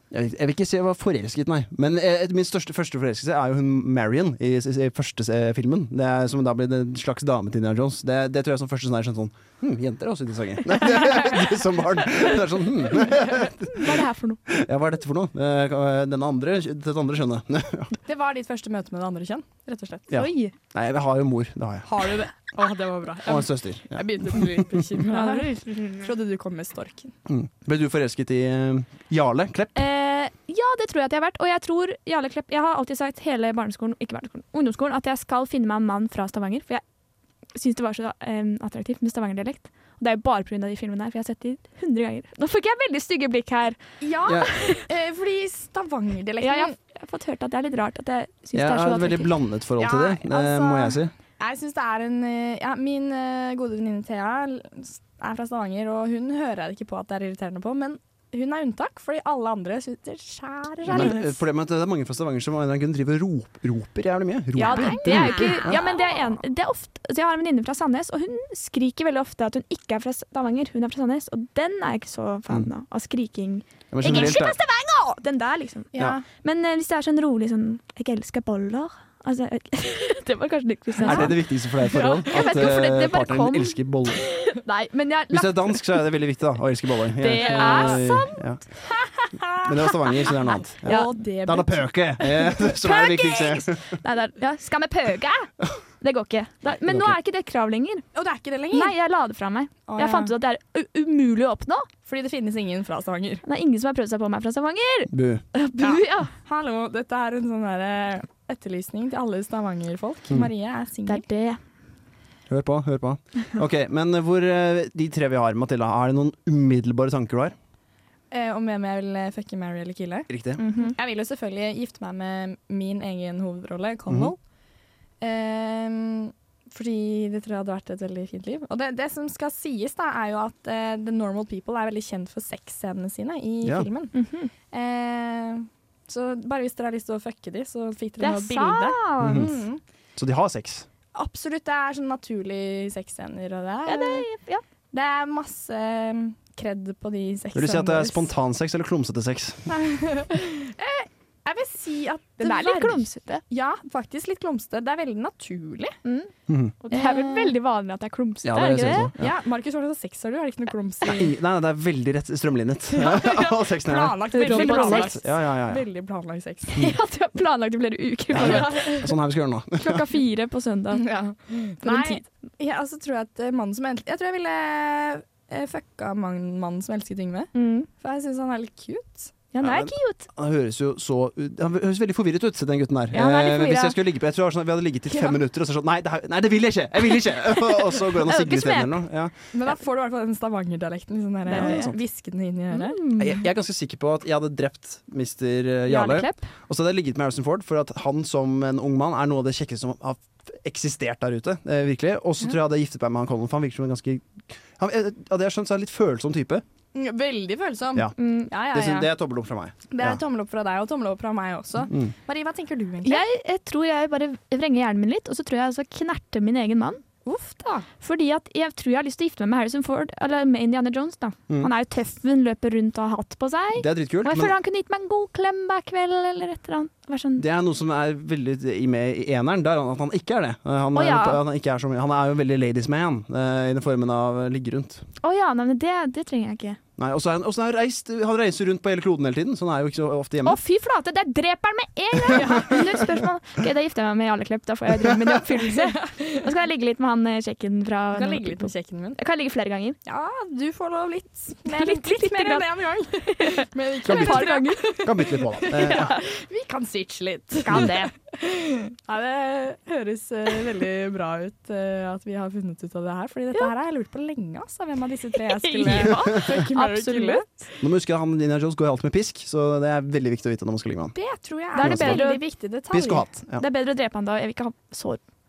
Jeg, vil- jeg vil ikke si jeg var forelsket, nei. Men eh, min største første forelskelse er jo hun Marion i, i, i første eh, filmen. Det er, som da ble det en slags dame til Indiana Jones. Det, det tror jeg er sånn første sånn jeg skjønte sånn Hm, jenter er også interessante. Nei, det, det, som barn. Det er sånn hm, Hva er det her for noe? ja, hva er dette for noe? Eh, Denne andre, dette andre skjønnet. Det var ditt første møte med det andre kjønn, rett og slett. Ja. Oi. Nei, jeg har jo mor. Det har jeg. Har du det? Å, det var bra. Og Jeg, en søster. Ja. jeg begynte å bli litt bekymra. Eh, Trodde du kom med storken. Mm. Ble du forelsket i eh, Jarle Klepp? Eh, ja, det tror jeg at jeg har vært. Og jeg tror Jarle Klepp Jeg har alltid sagt hele barneskolen, ikke barneskolen, ungdomsskolen at jeg skal finne meg en mann fra Stavanger. For jeg syntes det var så eh, attraktivt med stavangerdialekt. Og det er jo bare pga. de filmene her, for jeg har sett de hundre ganger. Nå fikk jeg veldig stygge blikk her. Ja, Jeg, eh, fordi stavangerdialekten Ja, jeg, jeg har fått hørt at det er litt rart at jeg syns jeg det har er så et veldig attraktivt. blandet forhold til Ja, det, det altså- må jeg si. Jeg synes det er en eh, ja, Min eh, gode venninne Thea l- s- er fra Stavanger, og hun hører jeg ikke på at det er irriterende på, men hun er unntak, fordi alle andre synes det skjærer seg Men, litt. eh, problemet er at det er mange fra Stavanger som av en eller annen grunn driver og rop, roper jævlig mye. Roper. Ja, det, det er jo ikke Roper. Ja, men det er en det er ofte, altså Jeg har en venninne fra Sandnes, og hun skriker veldig ofte at hun ikke er fra Stavanger. Hun er fra Sandnes, og den er jeg ikke så fan av. Av skriking. Ja, men Jeg er generelt eh, ikke er- fra Stavanger! Den der, liksom. ja. Men eh, hvis det er sånn rolig sånn Jeg elsker boller. Altså, jeg vet ikke. det var kanskje Er litt det kristiansand. det viktigste for deg i forhold? Ja, jeg vet At ikke hvorfor det- eh, det bare partneren kom. din elsker boller? Nei, men jeg Hvis det lagt, er dansk, så er det veldig viktig da, å elske boller. Jeg- Det er sant! Ja. Men det var Stavanger, så det er noe annet. Ja. Og det Da er det pøke! eh, Som er det viktigste. nei, det er, ja, Skal vi pøke? Det går ikke. Da, men nå går ikke. er ikke det et krav lenger. Og det er ikke det lenger? Nei, jeg la det fra meg. Å, ja. Jeg fant ut at det er u- umulig å oppnå. Fordi det finnes ingen fra Stavanger. Det er ingen som har prøvd seg på meg fra Stavanger. Bu. Bu, ja. Hallo, dette er en sånn derre etterlysning til alle Stavanger-folk. Mm. Marie er Det singel. er det. Hør på, hør på. Ok, Men hvor eh, de tre vi har, Matilda, er det noen umiddelbare tanker du har? Eh, om hvem jeg vil eh, fucke, marry eller kille. Riktig. Mhm. Jeg vil jo selvfølgelig gifte meg med min egen hovedrolle, Connell. Mhm. Ehm, fordi det tror jeg hadde vært et veldig fint liv. Og det, det som skal sies, da, er jo at eh, The Normal People er veldig kjent for sexscenene sine i Ja. filmen. Mhm. Ehm, så bare hvis dere har lyst til å fucke de, så fikk Det dere er noe bilde. sant! Mhm. Mm. Så de har sex. Absolutt. Det er sånn naturlige sexscener, og det er, Ja, det, ja. det er masse um, kred på de sexscenene. Vil du si at det er deres. Eh, spontansex eller klumsete sex? Jeg vil si at Den er litt klumsete. Ja, faktisk litt klumsete. Det er veldig naturlig. Mhm. Og det er vel veldig vanlig at det er klumsete, Ja, er det det ikke synes det? jeg. Ja. Ja, Markus, hva slags sex har du? Er det ikke noe klums i Ingen- Nei, nei, det er veldig rett strømlinjet. All sexen er det. Planlagt. Veldig Robert planlagt. sex. Ja, ja, ja, Mm. ja. Veldig planlagt sex. Ja, du har planlagt i flere uker. Ja, bare. Sånn her vi skal gjøre nå. Klokka fire på søndag. Ja. For en Nei, tid. ja, altså, tror jeg at eh, mannen som egentlig Jeg tror jeg ville eh, fucka man- mannen som elsket Yngve. Mm. For jeg syns han er litt cute. Ja, nei, ikke Han høres jo så Han høres veldig forvirret ut, den gutten der. Ja, han er litt Eh, Hvis forvirret. jeg skulle ligge på Jeg tror det var sånn at vi hadde ligget i fem Ja. minutter, og så er det sånn Nei, det, her- nei, det vil jeg ikke! Jeg vil ikke! og så går han og Jeg er jo ikke sigler isteden eller noe. Ja. Men da får du i hvert fall den stavangerdialekten liksom der, Det er eh, sant. hviskende inn i øret. mm. Jeg, jeg er ganske sikker på at jeg hadde drept Mr. Eh, Jarle. Jarleklepp. Og så hadde jeg ligget med Harrison Ford, for at han som en ung mann er noe av det kjekkeste som har eksistert der ute. Eh, virkelig. Og så tror jeg jeg hadde giftet meg med han Colin, for han virker som en ganske han, eh, Hadde jeg skjønt, så er han litt følsom type. Mm, Veldig følsom. Ja. Mm. Ja, ja, Det, ja. synes, det er tommel opp fra meg. Det er Ja. tommel opp fra deg, og tommel opp fra meg også. Mm. Marie, hva tenker du egentlig? Jeg, jeg tror jeg bare vrenger hjernen min litt, og så tror jeg altså knerter min egen mann. Uff da. Fordi at jeg tror jeg har lyst til å gifte meg med Harrison Ford, eller med Indiana Jones. da. Mm. Han er jo tøffen, løper rundt og har hatt på seg. Det er Og dritkult. men- jeg føler han kunne gitt meg en god klem hver kveld, eller et eller annet. Vær sånn, Det er noe som er veldig i- med i eneren, det er han- at han ikke er det. Eh, Han, Å, ja. han, ikke er, så mye- han er jo veldig ladies man eh, i den formen av eh, ligge rundt. Å ja, nei, men det, det trenger jeg ikke. Nei, og så er han, og så er han, reist, han reiser rundt på hele kloden hele tiden, så han er jo ikke så ofte Å, hjemme. fy flate, der dreper han med en gang! Null spørsmål. Ok, da gifter jeg meg med Jarle Klepp, da får jeg drømmen min i oppfyllelse. Nå skal jeg ligge litt med han eh, kjekken fra Du kan ligge litt med kjekken min. Jeg kan ligge flere ganger. Ja, du får lov litt. Litt- lite mer grann. enn én gang. Men Kan et bytte- par ganger. Kan bytte litt på, da. Eh, ja. Vi kan switche litt. Kan det. Ja, det høres eh, veldig bra ut eh, at vi har funnet ut av det her. Fordi dette her har jeg lurt på lenge, altså. Hvem av disse tre jeg skulle fucke, marry, kille. Absolutt. Nå må du huske at han Indiana Jones går alltid med pisk, så det er veldig viktig å vite når man skal ligge med han. Det tror jeg Da er er, det en bedre å- veldig viktig detalj. Pisk og hatt. Ja. Det er bedre å drepe han da, jeg vil ikke ha sår.